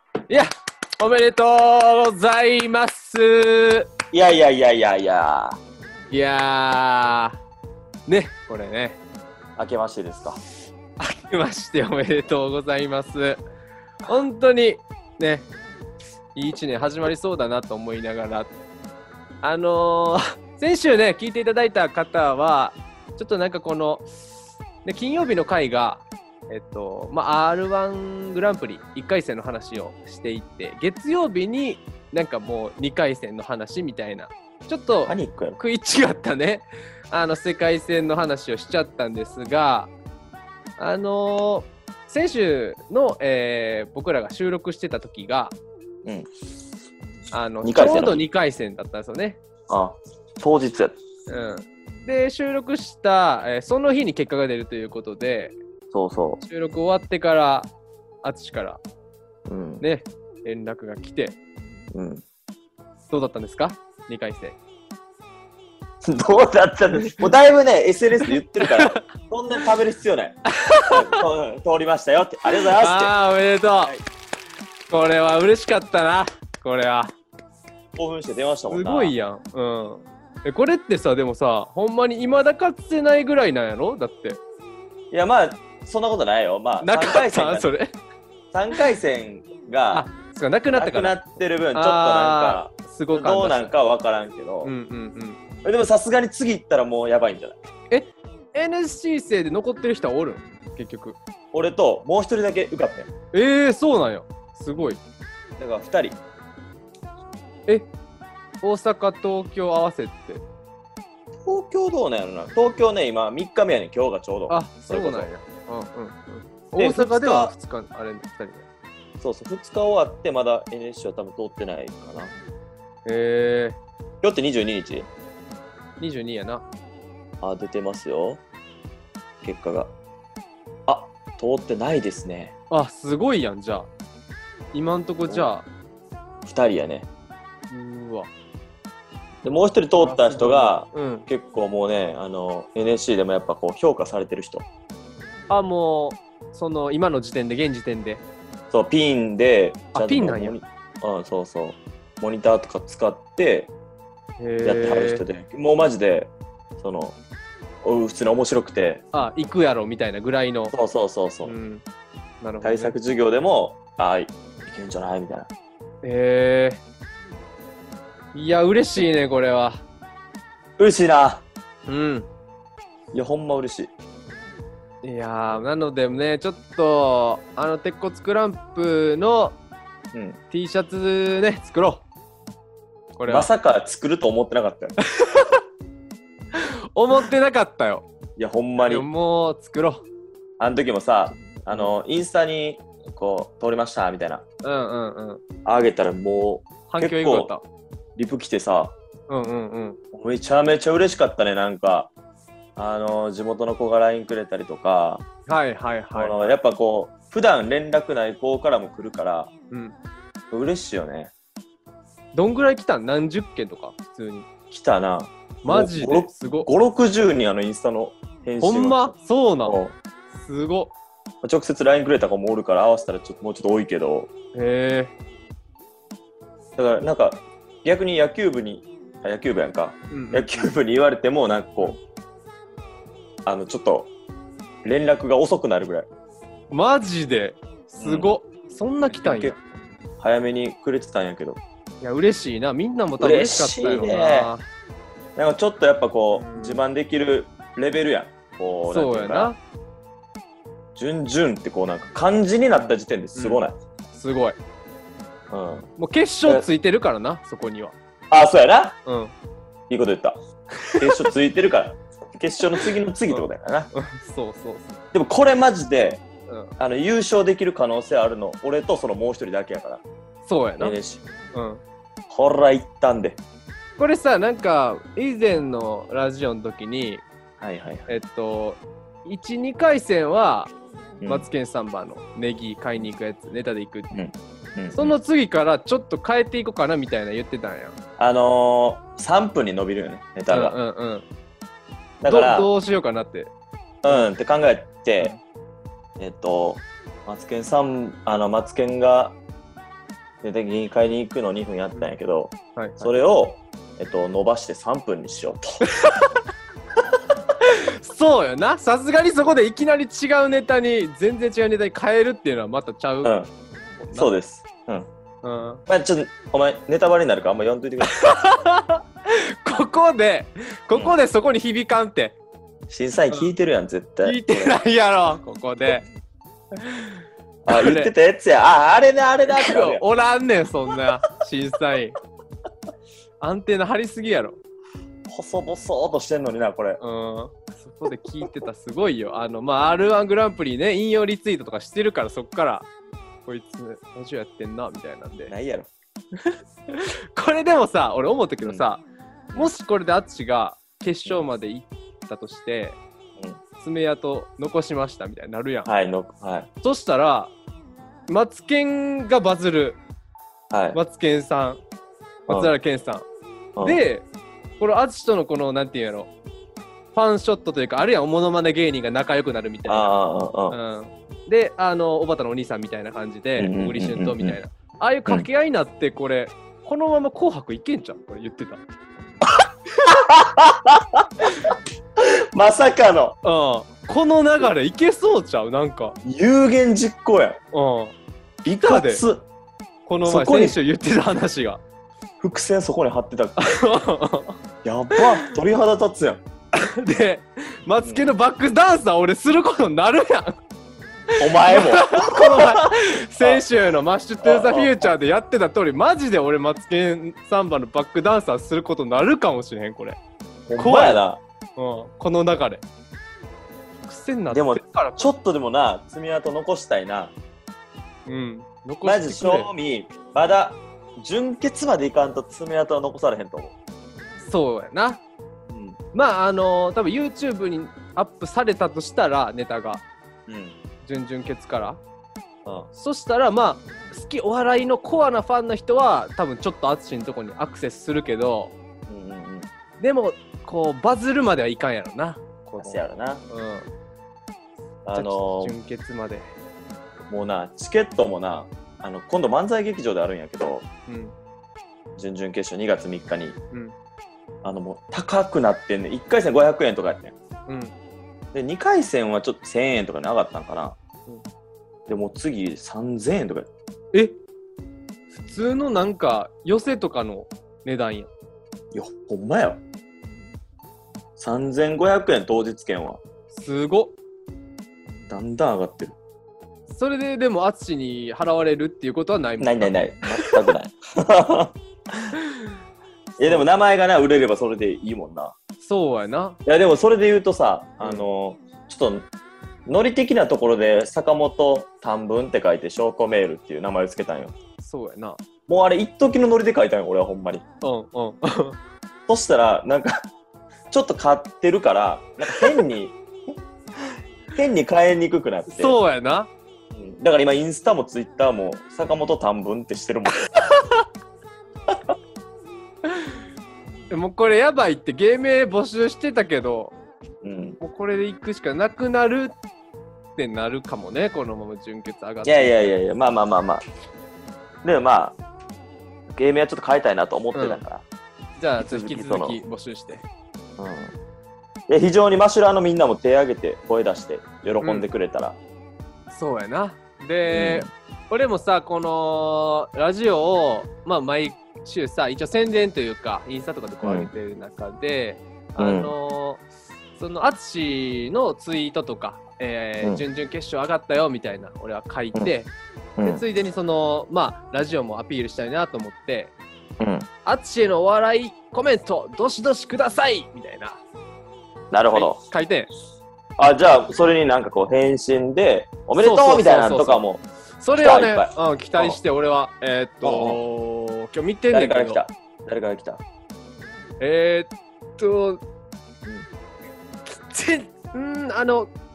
いや、おめでとうございます。いやいやいやいやいや、いやー、ね、これね、明けましてですか。明けましておめでとうございます。本当にね、いい一年始まりそうだなと思いながら、あのー、 先週ね、聞いていただいた方は、ちょっとなんかこの、ね、金曜日の回が、えっとまあ、R1 グランプリ1回戦の話をしていって、月曜日になんかもう2回戦の話みたいな、ちょっとパニックやろ。食い違ったね あの世界戦の話をしちゃったんですがあのー先週の、えー僕らが収録してた時がうん。あの二ち回戦ょのうど2回戦だったんですよね。あ、当日や。うん、で収録した、えーその日に結果が出るということでそうそ収録終わってから淳からう。うん。ね連絡が来てうん。 どうだったんですか2回戦。どうだったのもうだいぶね、SNS で言って るから、そんなに食べる必要ない。 うん通りましたよって、ありがとうございますっああーおめでとう、はいこれは嬉しかったなこれは。て、興奮して出ましたもんすな。ごいや。やん。うん。え、これってさ、でもさ、ほんまに未だかつてないぐらいなんやろだって。いや、まあ、そんなことないよ。まあ、な3かっ回戦たが、それ。 3回戦あが、つかなくなっなたくかなら。ってる分、ちょっとなんか、あーすごかった。どうなん。かわからんけどうん、うんうん。でもさすがに次行ったらもうやばいんじゃない NSC 生で残ってる人はおるん結局。俺ともう一人だけ受かったよ。えー、そうなんや。すごい。だから2人。大阪、東京合わせて。東京どうなんやろな東京ね、今3日目やねん、今日がちょうど。あ、そうなんや。うんうんうん。大で阪では二2日、あれ、2人で。そうそう、2日終わってまだ NSC は多分通ってないかな。え今日って22日ー、22やな。あ、出てますよ。結果が。あ、通ってないですね。あ、すごいやん、じゃあ。今んとこじゃあ、 2人やね。うーわ。で、もう1人通った人が、うん。結構もうね、あの、NSC でもやっぱこう評価されてる人。あもうその今の時点で現時点でそう、ピンで、あちゃとピンなんやモニうん、そうそう。モニターとか使って、やってはる人で、もうマジでそのお普通に面白くてあ行くやろみたいなぐらいのそうそうそうそう、ん、なるほどね、対策授業でもあいいけんじゃないみたいなへえいや嬉しいねこれは嬉しいなうんいやほんま嬉しいいやーなのでねちょっとあの鉄骨クランプのうん T シャツね作ろうこれは、まさか作ると思ってなかったよ思ってなかったよいやほんまでにももう作ろあの時もさあのインスタにこう通りましたみたいなううんうんうんあげたらも反響よかっうリプ来てさたうんうんうんめちゃめちゃ嬉しかったねなんかあの地元の子が LINE くれたりとか、はいはいはあいのやっぱこう普段連絡ない子からも来るからうん、嬉しいよねどんぐらい来たん何十件とか普通に来たなマジもうですごっ560人あのインスタの返信ほんまそうなが来たのうんすごっ直接 LINE くれた子もおるから合わせたらちょっともうちょっと多いけどへだからなんか逆に野球部にあ野球部やんかえ、うん野球部に言われてもなんかこうあのちょっと連絡が遅くなるぐらいマジですごっ、そんな来たんや結早めにくれてたんやけどいや嬉しいなみんなも多分嬉しかったよ嬉しいな、なんかちょっとやっぱこうんう自慢できるレベルやんこうそうやな順々ってこうなんか漢字になった時点ですごない、すごいうんもう決勝ついてるからなそこにはあそうやなうんいいこと言った。決勝ついてるから。決勝の次の次ってことやからな。そうそうでもこれマジで、そう、うん、あの、優勝できる可能性あるの、俺とそのもう一人だけやかそうやな、ら。NSC。うん、ほら、行ったんで。これさなんか以前のラジオの時にはいはいはい。えっと12回戦はうんマツケンサンバのネギ買いに行くやつネタで行くってうんその次からちょっと変えていこうかなみたいな言ってたんやあのー、3分に伸びるよね、ネタが。うんうんうんだから、どどうしようかなってうんって考えて、えっと、マツケンさん、あの、マツケンが出て議員会に行くの2分やったんやけど、はい、それを、えっと、伸ばして3分にしようと。そうよなさすがにそこでいきなり違うネタに全然違うネタに変えるっていうのはまたちゃう、ううんん、そうです。うん。こまあ、ちょっと、お前、ネタバレになるからあんま読んどいて ください。こでここでそこに響かんって審査員聞いてるやん、絶対。聞いてないやろここ であ、言ってたやつや。あ、あれだ、あれだってなるやんおらんねんそんな審査員アンテナ張りすぎやろ細々としてんのにな、これ。うんそこで聞いてたすごいよあのまあ r 1グランプリね引用リツイートとかしてるからそっからこいつラジオやってんなみたいなんでないやろ。これでもさ俺思ったけどさ、もしこれで淳が決勝まで行ったとして、うん爪痕残しましたみたいになるやん、はい、の、はい。そしたらマツケンがバズるはい。マツケンさんうん松平健さうんん、、でこの淳とのこのなんていうんやろファンショットというかあるいはモノマネ芸人が仲良くなるみたいあなあ、うん、うん。うん、であのおばたのお兄さんみたいな感じでうんうんうんうん小栗旬とみたいなああいう掛け合いになってこれこのまま「紅白」いけんじゃんこれ言ってたうんまさかの、この流れいけそうちゃうなんか有言実行やん。うんこビタカでで。のそこ前に選手言ってた話 が伏線そこに貼ってた。やば、鳥肌立つやん。でマツケのバックダンサー俺することになる やんお 前も。この前先週の「マッシュ・トゥ・ザ・フューチャー」でやってた通りマジで俺マツケンサンバのバックダンサーすることになるかもしれへんこれほんまやな。うん、この流れ。癖になってでもるから、ちょっとでもな、爪痕残したいな。うん、残マジしてくれ正味、まだ、純潔までいかんと爪痕は残されへんと思う。そうやな。うん。まあ、あのー、多分 YouTube にアップされたとしたら、ネタが、うん。準々決から。うんそしたら、まあ、好きお笑いのコアなファンの人は、多分ちょっと淳のとこにアクセスするけど、うんうんうん。でも、こう、バズるまではいかんやろな。こせやろな。のうん。あのー準決まで。もうな、チケットもな、あの、今度漫才劇場であるんやけど、うん。準々決勝2月3日に、うん。あの、もう高くなってんねん。1回戦500円とかやってん。うん。で2回戦はちょっと1000円とかに上がったんかな、うんでもう次3000円とかえ普通のなんか、寄せとかの値段や。いやほんまや3500円当日券はすごっだんだん上がってるそれででも淳に払われるっていうことはないもんないないない全くない いやでも名前がな売れればそれでいいもんなそうやないやでもそれで言うとさ、うんあのちょっとノリ的なところで坂本短文って書いて証拠メールっていう名前をつけたんよそうやなもうあれ一時のノリで書いたんよ俺はほんまにうんうんそしたら、なんか、 ちょっと買ってるから、なんか変に、 変に買えにくくなって。 そうやなうんだから今、インスタもツイッターも、坂本短文ってしてるもん。もうこれやばいって芸名募集してたけどうん、もうこれで行くしかなくなるってなるかもねこのまま純潔上がっいていやいやいやいや、まあまあまあまあ。でもまあ、芸名はちょっと変えたいなと思ってたから。じゃあ引き続引きき続き募集してうんいや非常にマシュラーのみんなも手挙げて声出して喜んでくれたら、そうやなで、俺もさこのラジオをまあ毎週さ一応宣伝というかインスタとかでこう上げてる中で、うんあのーその淳のツイートとか、えーうん準々決勝上がったよみたいな俺は書いて、うんでついでにそのまあラジオもアピールしたいなと思ってうん淳へのお笑いコメントどしどしくださいみたいななるほど、書いてあじゃあそれになんかこう返信で「おめでとそうそうそうそうう!」みたいなのとかもそれをいねっぱいいっうん、期待して俺はえーっと今日見てんね誰んけどから来た誰から来たえー、っと、全んーあの